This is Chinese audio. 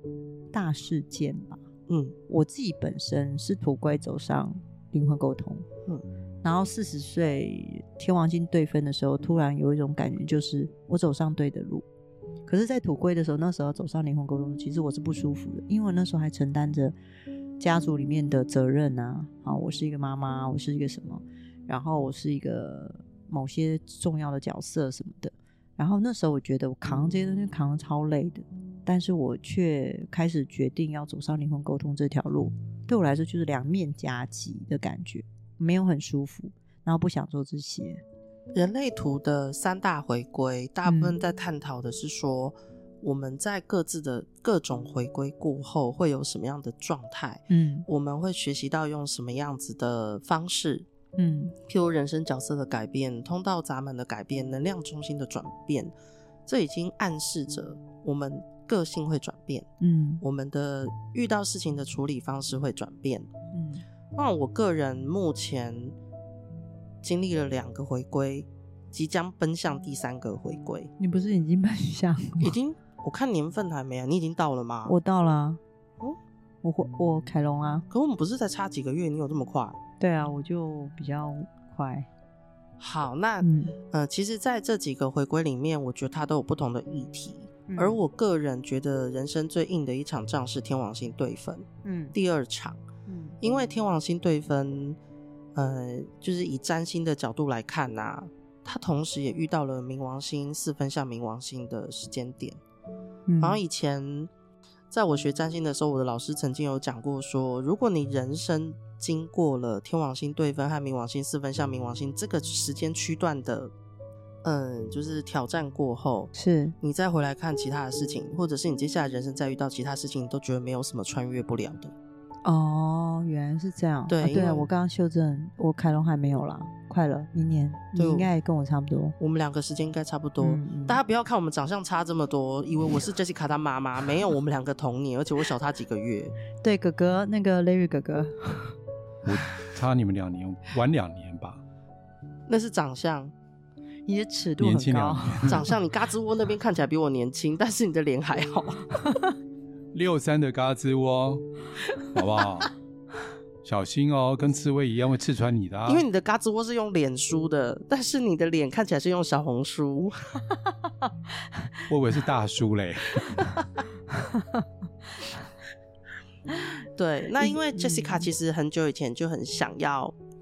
大事件吧。嗯我自己本身是土龟走上灵魂沟通，嗯嗯，然后四十岁天王星对分的时候，突然有一种感觉，就是我走上对的路。可是，在土龟的时候，那时候走上灵魂沟通，其实我是不舒服的，因为我那时候还承担着家族里面的责任啊，啊，我是一个妈妈，我是一个什么，然后我是一个某些重要的角色什么的。然后那时候我觉得我扛这些东西扛得超累的，但是我却开始决定要走上灵魂沟通这条路。对我来说，就是两面夹击的感觉，没有很舒服，然后不想做这些。人类图的三大回归，大部分嗯在探讨的是说，我们在各自的各种回归过后会有什么样的状态，嗯我们会学习到用什么样子的方式，嗯譬如人生角色的改变、通道闸门的改变、能量中心的转变，这已经暗示着我们个性会转变，嗯我们的遇到事情的处理方式会转变。嗯那我个人目前经历了两个回归，即将奔向第三个回归，你不是已经奔 向了已吗？经我看年份还没啊，你已经到了吗？我到了啊、哦我会我凯龙啊，可我们不是才差几个月，你有这么快？对啊，我就比较快。好，那、嗯，呃，其实在这几个回归里面，我觉得它都有不同的议题。嗯而我个人觉得，人生最硬的一场仗是天王星对分嗯第二场，嗯因为天王星对分，呃，就是以占星的角度来看呐、它同时也遇到了冥王星四分向冥王星的时间点。嗯然后以前在我学占星的时候，我的老师曾经有讲过说，如果你人生经过了天王星对分和冥王星四分向冥王星这个时间区段的，嗯，就是挑战过后，是你再回来看其他的事情，或者是你接下来人生再遇到其他事情，你都觉得没有什么穿越不了的。哦，原来是这样。对啊、对因为啊，我刚刚修正，我凯龙还没有啦，快了，明年你对应该也跟我差不多。我们两个时间应该差不多。嗯嗯大家不要看我们长相差这么多，以为我是 Jessica 她妈 妈，没有，我们两个同年，而且我小她几个月。对哥哥，那个 Larry 哥哥， 我差你们两年，晚两年吧。那是长相，你的尺度年很轻两高，年。长相，你嘎吱窝那边看起来比我年轻， 但是你的脸还好。六三的嘎吱窝，好不好？ 小心哦，跟刺猬一样会刺穿你的、啊。因为你的嘎吱窝是用脸书的，但是你的脸看起来是用小红书。我以为是大叔嘞，对，那因为嗯 Jessica 其实很久以前就很想要